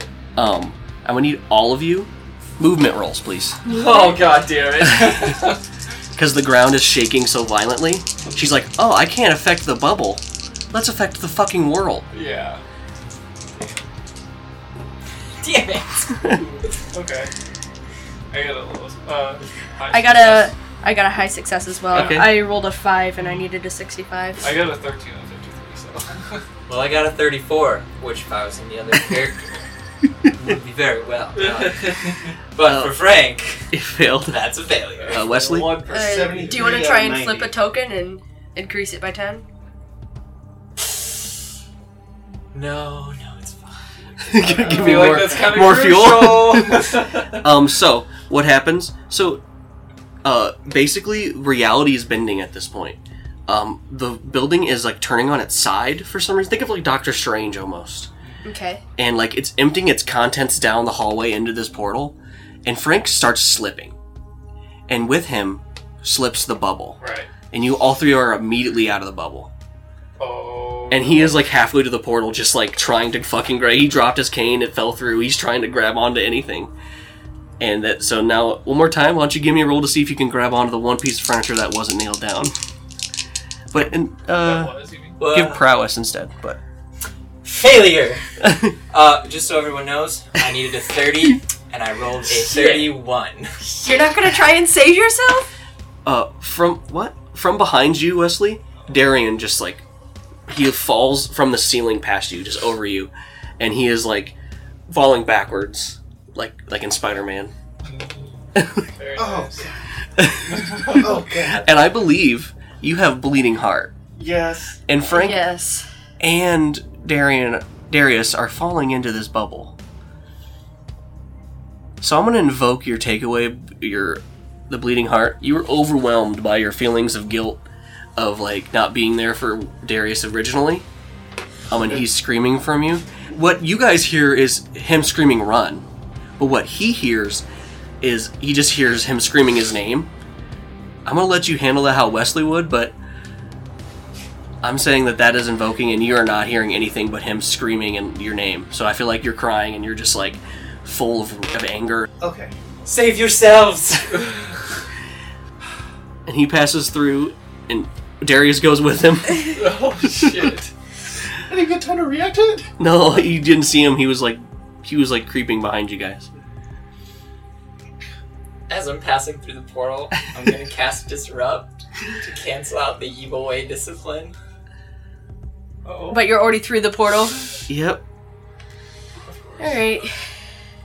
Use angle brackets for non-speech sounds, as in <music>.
Um, I'm gonna need all of you movement rolls, please, Oh god damn it. because the ground is shaking so violently. She's like, "Oh, I can't affect the bubble. Let's affect the fucking world." <laughs> <laughs> yeah. Damn it. Okay. I got a little. Uh, I got a. I got a high success as well. Okay. I rolled a five and I needed a sixty-five. I got a 13 out of 53, so. Well, I got a 34, which if I was in the <laughs> other character, would be very well. <laughs> But Oh. for Frank, It failed. <laughs> that's a failure. Uh, Wesley, One for Uh, do 73 you want to out try of and flip 90. a token and increase it by ten? No, no, it's fine. <laughs> give I me feel like more, that's kinda more fuel. <laughs> crucial. Um, so what happens? So, uh, basically, reality is bending at this point. Um, the building is like turning on its side for some reason. Think of like Doctor Strange almost, <laughs> Okay. and like it's emptying its contents down the hallway into this portal, and Frank starts slipping, and with him slips the bubble, right. and you all three are immediately out of the bubble. Oh. And he is like halfway to the portal, just like trying to fucking grab. He dropped his cane, it fell through. He's trying to grab onto anything. And that, so now, one more time, why don't you give me a roll to see if you can grab onto the one piece of furniture that wasn't nailed down? But, and, That uh, was, <laughs> you mean? Well, give prowess instead. But, failure. uh, just so everyone knows, I needed a 30, and I rolled a 31. You're not gonna try and save yourself? uh, from what? From behind you, Wesley, Darian just like, he falls from the ceiling past you, just over you. And he is like falling backwards, like, like in Spider Man. Very Oh, nice. God. <laughs> oh, God. And I believe you have Bleeding Heart. Yes. And Frank Yes. and Darian Darius are falling into this bubble. So I'm gonna invoke your takeaway, your the bleeding heart. You were overwhelmed by your feelings of guilt of like not being there for Darius originally. Um, and he's screaming from you. What you guys hear is him screaming "run," but what he hears is he just hears him screaming his name. I'm gonna let you handle that how Wesley would, but I'm saying that that is invoking, and you are not hearing anything but him screaming and your name. So I feel like you're crying, and you're just like full of, of anger. Okay. Save yourselves! And he passes through, and Darius goes with him. <laughs> Oh <laughs> shit. Any good time to react to it? no, you didn't see him. He was like, he was like creeping behind you guys. As I'm passing through the portal, I'm gonna cast Disrupt to cancel out the evil way <laughs> discipline. Oh. But you're already through the portal. Yep, All right.